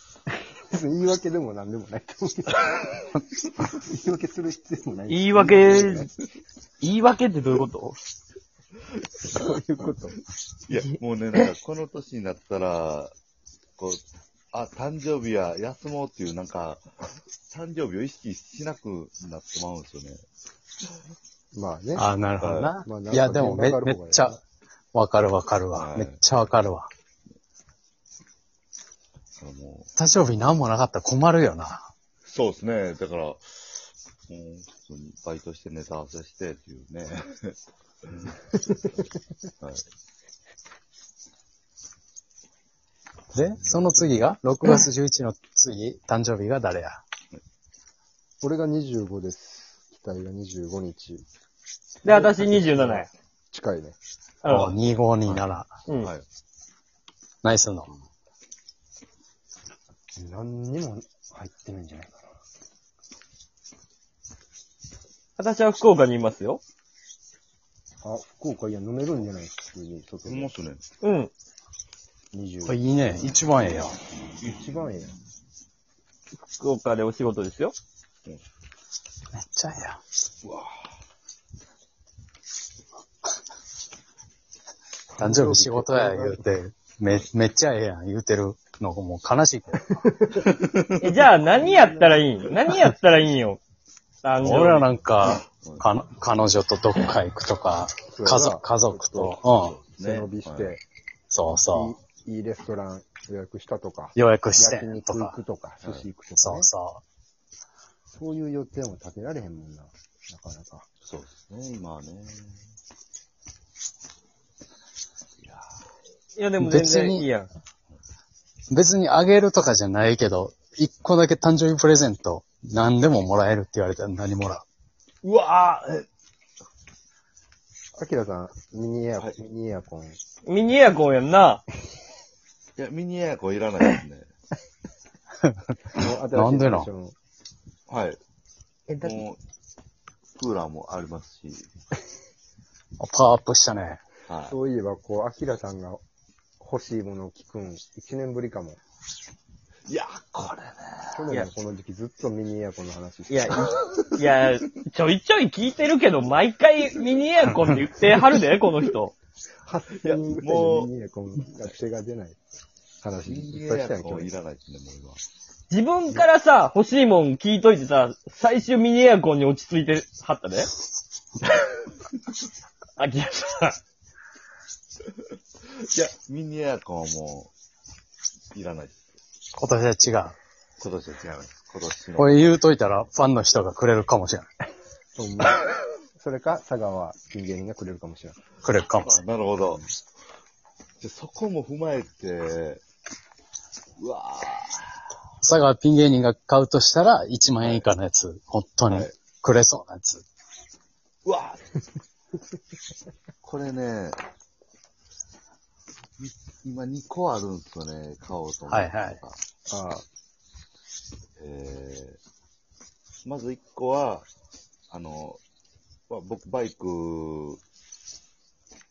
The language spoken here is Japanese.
別に言い訳でも何でもないと思う。言 い訳する必要もない。言い訳、言い訳ってどういうことそういうこと。いや、 もうね、なんかこの年になったら、こう、あ、誕生日や、休もうっていう、なんか、誕生日を意識しなくなってまうんですよね。まあね。ああ、なるほどまあな。なんかいや、でもめ、現場があめる方がいいなっちゃ、わかるわかるはわ。いめっちゃわかるわ。あのもう誕生日なんもなかったら困るよな。そうですね。だから、もう、普通にバイトしてネタ合わせしてっていうね。はい、で、その次が、6月11の次、誕生日が誰や俺が25です。期待が25日。で、私27や。近いね。おう2527。ん。うはん。い。ナイスの。何にも入ってないんじゃないか私は福岡にいますよ。な。あ、福岡いや、飲めるんじゃない普通に。外うでまっすね。うん。これ20。いいね。一番ええよ。一番ええやん。福岡でお仕事ですよ。 めっちゃええや。うわ誕生日仕事や言うて、め、めっちゃええやん言うてるのもう悲しいけど。え、じゃあ何やったらいいん何やったらいいんよ。誕生日 俺はなんか、かの、彼女とどっか行くとか、そうやな家族、家族と、うん。背伸びして、はいそうそう。いい、いいレストラン予約したとか、予約して焼、肉と行かく。とか、寿司行くとか、そねうそそういう予定も立てられへんもんな。なかなか。そうですね、今はね。いや、でも全然いいやん。別にあげるとかじゃないけど、一個だけ誕生日プレゼント、何でももらえるって言われたら何もらううわぁ、アキラさん、ミニエア、はいミニエアコン。ミニエアコンやんな。いや、ミニエアコンいらないですね。なんでなんのはい。え、だって、もう、クーラーもありますし、あパワーアップしたね。はい。そういえば、こう、アキラさんが欲しいものを聞くん、一年ぶりかも。いや、これね。去い年やのこの時期ずっとミニエアコンの話していや、いいや、ちょいちょい聞いてるけど、毎回ミニエアコンって言ってはるで、この人。 8000人ぐらいのミニエアコン、学生が出ない話ミニいっぱいエしたアよ、コ去ンい年。らないですね、もう今。自分からさ、欲しいもん聞いといてさ、最終ミニエアコンに落ち着いてはった で。あきらさいや、ミニエアコンはもう、いらないです。今年は違う。今年は違います。今年の。これ言うといたら、ファンの人がくれるかもしれない。そう思うそれか、佐川金芸人がくれるかもしれない。くれるかもしれあなるほど。じゃそこも踏まえて、うわない。佐川ピン芸人が買うとしたら、1万円以下のやつ、本当にはいくれそうなやつ。ーうわーこれね、み今2個あるんですよね、買おうと思って。はいはいああ、えーまず1個は、あの、まあ僕バイク乗